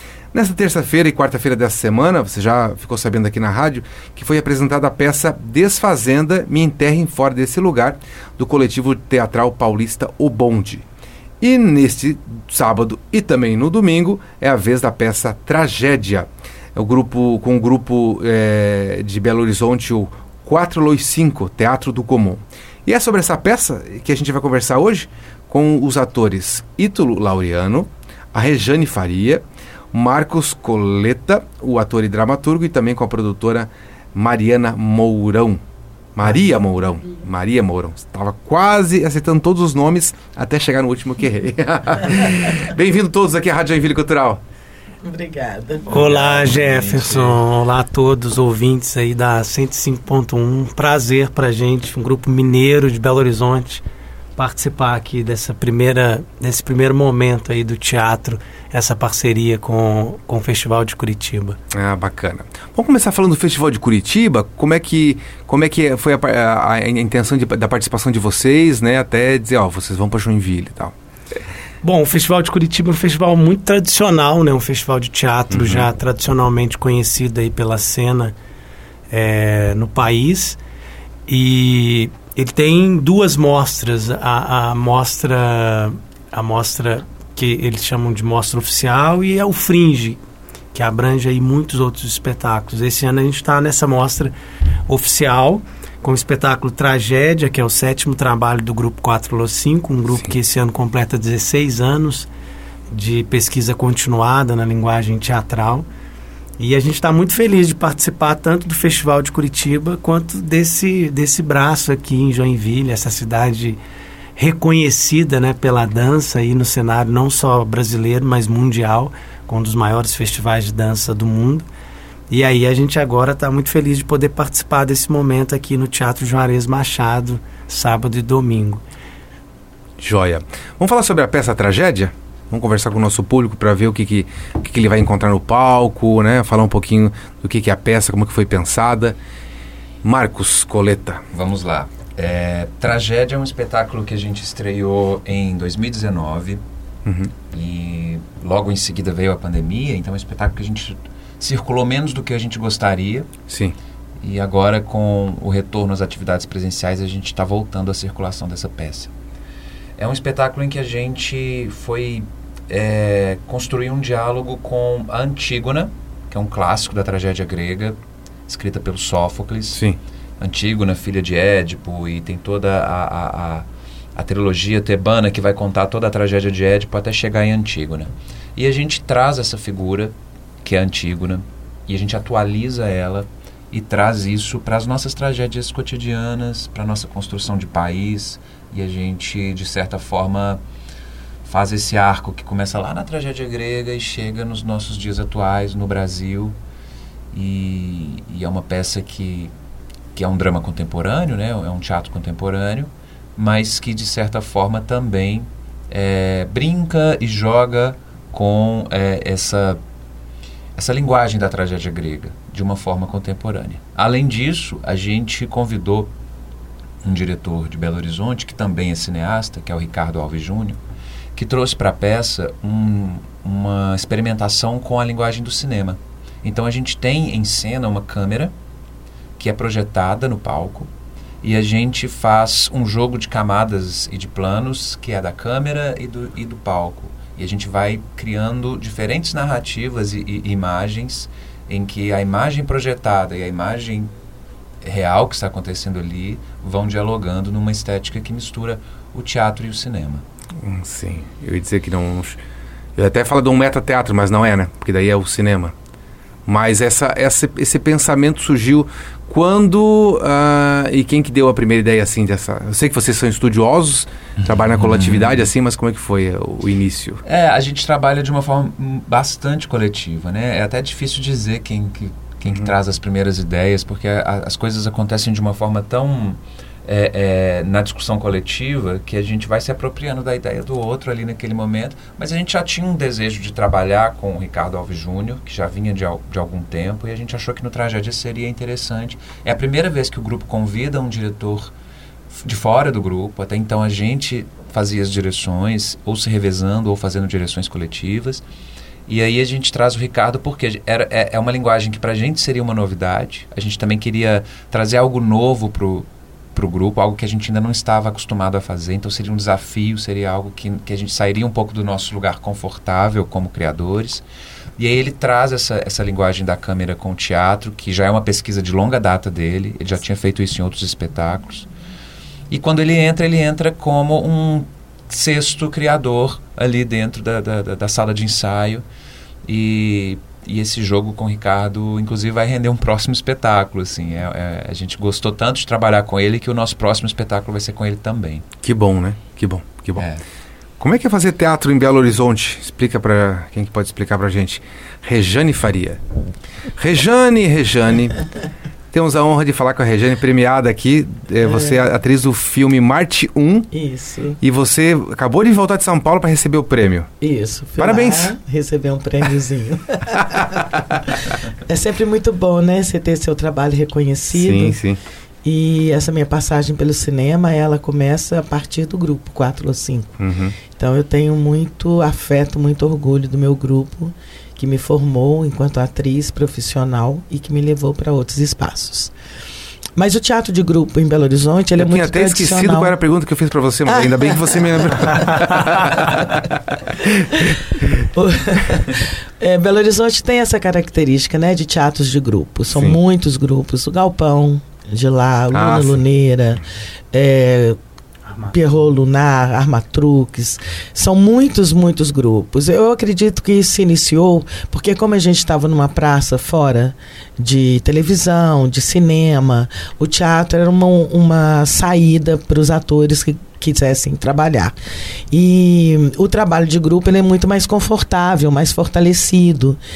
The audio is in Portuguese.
Nesta terça-feira e quarta-feira dessa semana, você já ficou sabendo aqui na rádio, que foi apresentada a peça Desfazenda, Me Enterrem Fora Desse Lugar, do coletivo teatral paulista O Bonde. E neste sábado e também no domingo é a vez da peça Tragédia. É o grupo com o grupo é, de Belo Horizonte, o 4 Teatro do Comum. E é sobre essa peça que a gente vai conversar hoje com os atores Ítalo Laureano, a Rejane Faria Marcos Coleta, o ator e dramaturgo, e também com a produtora Mariana Mourão. Maria Mourão. Maria Mourão. Estava quase acertando todos os nomes até chegar no último que errei. Bem-vindo todos aqui à Rádio Joinville Cultural. Obrigada. Olá, Jefferson. Olá a todos os ouvintes aí da 105.1. Prazer pra gente, um grupo mineiro de Belo Horizonte participar aqui dessa primeira, desse primeiro momento aí do teatro, essa parceria com, com o Festival de Curitiba. Ah, bacana. Vamos começar falando do Festival de Curitiba. Como é que, como é que foi a, a, a intenção de, da participação de vocês, né? Até dizer, ó, vocês vão para Joinville e tal. Bom, o Festival de Curitiba é um festival muito tradicional, né? Um festival de teatro uhum. já tradicionalmente conhecido aí pela cena é, no país. E ele tem duas mostras. A, a mostra a mostra que eles chamam de mostra oficial e é o Fringe, que abrange aí muitos outros espetáculos. Esse ano a gente está nessa mostra oficial com o espetáculo Tragédia, que é o sétimo trabalho do Grupo 4 um grupo Sim. que esse ano completa 16 anos de pesquisa continuada na linguagem teatral. E a gente está muito feliz de participar tanto do Festival de Curitiba quanto desse, desse braço aqui em Joinville, essa cidade reconhecida né, pela dança aí no cenário não só brasileiro, mas mundial, com um dos maiores festivais de dança do mundo. E aí a gente agora está muito feliz de poder participar desse momento aqui no Teatro Juarez Machado, sábado e domingo. Joia. Vamos falar sobre a peça Tragédia? Vamos conversar com o nosso público para ver o que, que, o que, que, ele vai encontrar no palco, né? Falar um pouquinho do que, que é a peça, como que foi pensada. Marcos Coleta. Vamos lá. É, Tragédia é um espetáculo que a gente estreou em 2019 uhum. e logo em seguida veio a pandemia, então é um espetáculo que a gente circulou menos do que a gente gostaria. Sim. E agora com o retorno às atividades presenciais a gente está voltando à circulação dessa peça. É um espetáculo em que a gente foi é, construir um diálogo com a Antígona, que é um clássico da tragédia grega, escrita pelo Sófocles. Sim. Antígona, filha de Édipo, e tem toda a, a, a, a trilogia tebana que vai contar toda a tragédia de Édipo até chegar em Antígona. E a gente traz essa figura, que é Antígona, e a gente atualiza ela e traz isso para as nossas tragédias cotidianas, para a nossa construção de país, e a gente, de certa forma, faz esse arco que começa lá na tragédia grega e chega nos nossos dias atuais, no Brasil. E, e é uma peça que, que é um drama contemporâneo, né? é um teatro contemporâneo, mas que, de certa forma, também é, brinca e joga com é, essa, essa linguagem da tragédia grega de uma forma contemporânea. Além disso, a gente convidou um diretor de Belo Horizonte, que também é cineasta, que é o Ricardo Alves Júnior, que trouxe para a peça um, uma experimentação com a linguagem do cinema. Então a gente tem em cena uma câmera que é projetada no palco e a gente faz um jogo de camadas e de planos que é da câmera e do, e do palco. E a gente vai criando diferentes narrativas e, e imagens em que a imagem projetada e a imagem real que está acontecendo ali vão dialogando numa estética que mistura o teatro e o cinema. Hum, sim, eu ia dizer que não. Eu até falo de um metateatro, mas não é, né? Porque daí é o cinema. Mas essa, essa, esse pensamento surgiu quando uh, e quem que deu a primeira ideia assim dessa? Eu sei que vocês são estudiosos, trabalham na coletividade assim, mas como é que foi o início? É, a gente trabalha de uma forma bastante coletiva, né? É até difícil dizer quem que quem que uhum. traz as primeiras ideias, porque a, as coisas acontecem de uma forma tão é, é, na discussão coletiva que a gente vai se apropriando da ideia do outro ali naquele momento, mas a gente já tinha um desejo de trabalhar com o Ricardo Alves Júnior, que já vinha de, de algum tempo, e a gente achou que no Tragédia seria interessante. É a primeira vez que o grupo convida um diretor de fora do grupo, até então a gente fazia as direções, ou se revezando, ou fazendo direções coletivas. E aí a gente traz o Ricardo porque era, é, é uma linguagem que para a gente seria uma novidade. A gente também queria trazer algo novo para o grupo, algo que a gente ainda não estava acostumado a fazer. Então seria um desafio, seria algo que, que a gente sairia um pouco do nosso lugar confortável como criadores. E aí ele traz essa, essa linguagem da câmera com o teatro, que já é uma pesquisa de longa data dele. Ele já tinha feito isso em outros espetáculos. E quando ele entra, ele entra como um sexto criador ali dentro da, da, da sala de ensaio. E, e esse jogo com o Ricardo, inclusive, vai render um próximo espetáculo. Assim. É, é, a gente gostou tanto de trabalhar com ele que o nosso próximo espetáculo vai ser com ele também. Que bom, né? Que bom, que bom. É. Como é que é fazer teatro em Belo Horizonte? Explica para quem pode explicar para gente. Rejane Faria. Rejane, Rejane. Temos a honra de falar com a Regiane, premiada aqui. É, é. Você é atriz do filme Marte 1. Isso. E você acabou de voltar de São Paulo para receber o prêmio. Isso. Parabéns. receber um prêmiozinho. é sempre muito bom, né? Você ter seu trabalho reconhecido. Sim, sim. E essa minha passagem pelo cinema, ela começa a partir do grupo 4 ou 5. Uhum. Então eu tenho muito afeto, muito orgulho do meu grupo que me formou enquanto atriz profissional e que me levou para outros espaços. Mas o teatro de grupo em Belo Horizonte, ele é muito tradicional. Eu tinha até esquecido qual era a pergunta que eu fiz para você, mas ainda bem que você me lembrou. é, Belo Horizonte tem essa característica, né, de teatros de grupo. São sim. muitos grupos. O Galpão de lá, Luna ah, Luneira, é, Pierrot Lunar, Armatruques, são muitos, muitos grupos. Eu acredito que isso se iniciou porque como a gente estava numa praça fora de televisão, de cinema, o teatro era uma, uma saída para os atores que quisessem trabalhar. E o trabalho de grupo ele é muito mais confortável, mais fortalecido.